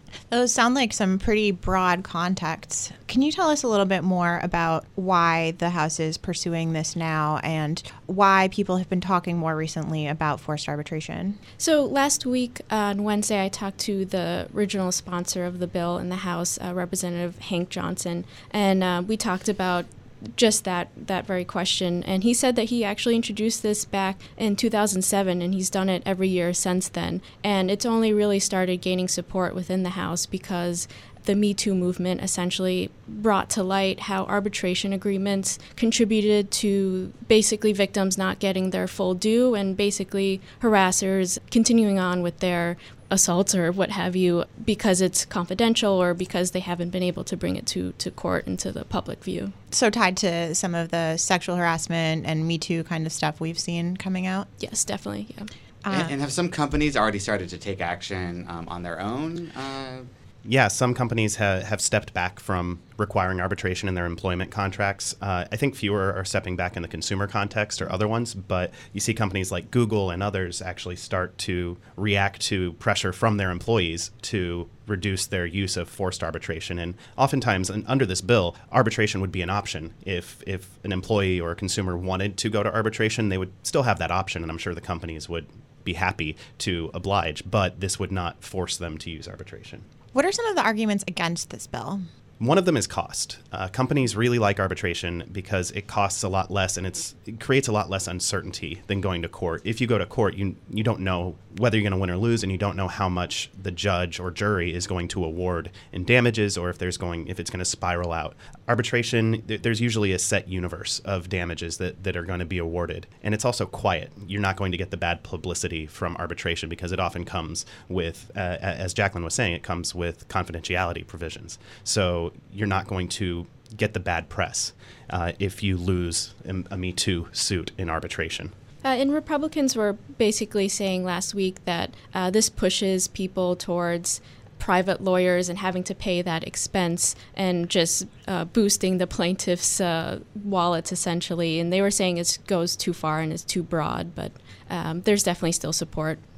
Those sound like some pretty broad contexts. Can you tell us a little bit more about why the House is pursuing this now and why people have been talking more recently about forced arbitration? So, last week on Wednesday, I talked to the original sponsor of the bill in the House, uh, Representative Hank Johnson, and uh, we talked about just that that very question. And he said that he actually introduced this back in 2007 and he's done it every year since then. And it's only really started gaining support within the house because the Me Too movement essentially brought to light how arbitration agreements contributed to basically victims not getting their full due and basically harassers continuing on with their assaults or what have you because it's confidential or because they haven't been able to bring it to, to court and to the public view. So, tied to some of the sexual harassment and Me Too kind of stuff we've seen coming out? Yes, definitely. Yeah. and, and, have some companies already started to take action um, on their own? Uh, yeah, some companies ha- have stepped back from requiring arbitration in their employment contracts. Uh, I think fewer are stepping back in the consumer context or other ones, but you see companies like Google and others actually start to react to pressure from their employees to reduce their use of forced arbitration. And oftentimes, under this bill, arbitration would be an option. If if an employee or a consumer wanted to go to arbitration, they would still have that option, and I'm sure the companies would be happy to oblige, but this would not force them to use arbitration. What are some of the arguments against this bill? One of them is cost. Uh, companies really like arbitration because it costs a lot less and it creates a lot less uncertainty than going to court. If you go to court, you you don't know whether you're going to win or lose, and you don't know how much the judge or jury is going to award in damages or if there's going if it's going to spiral out. Arbitration, th- there's usually a set universe of damages that, that are going to be awarded, and it's also quiet. You're not going to get the bad publicity from arbitration because it often comes with, uh, as Jaclyn was saying, it comes with confidentiality provisions. So you're not going to get the bad press uh, if you lose a, Me Too suit in arbitration. Uh, and Republicans were basically saying last week that uh, this pushes people towards private lawyers and having to pay that expense and just uh, boosting the plaintiff's uh, wallets essentially. And they were saying it goes too far and is too broad, but um, there's definitely still support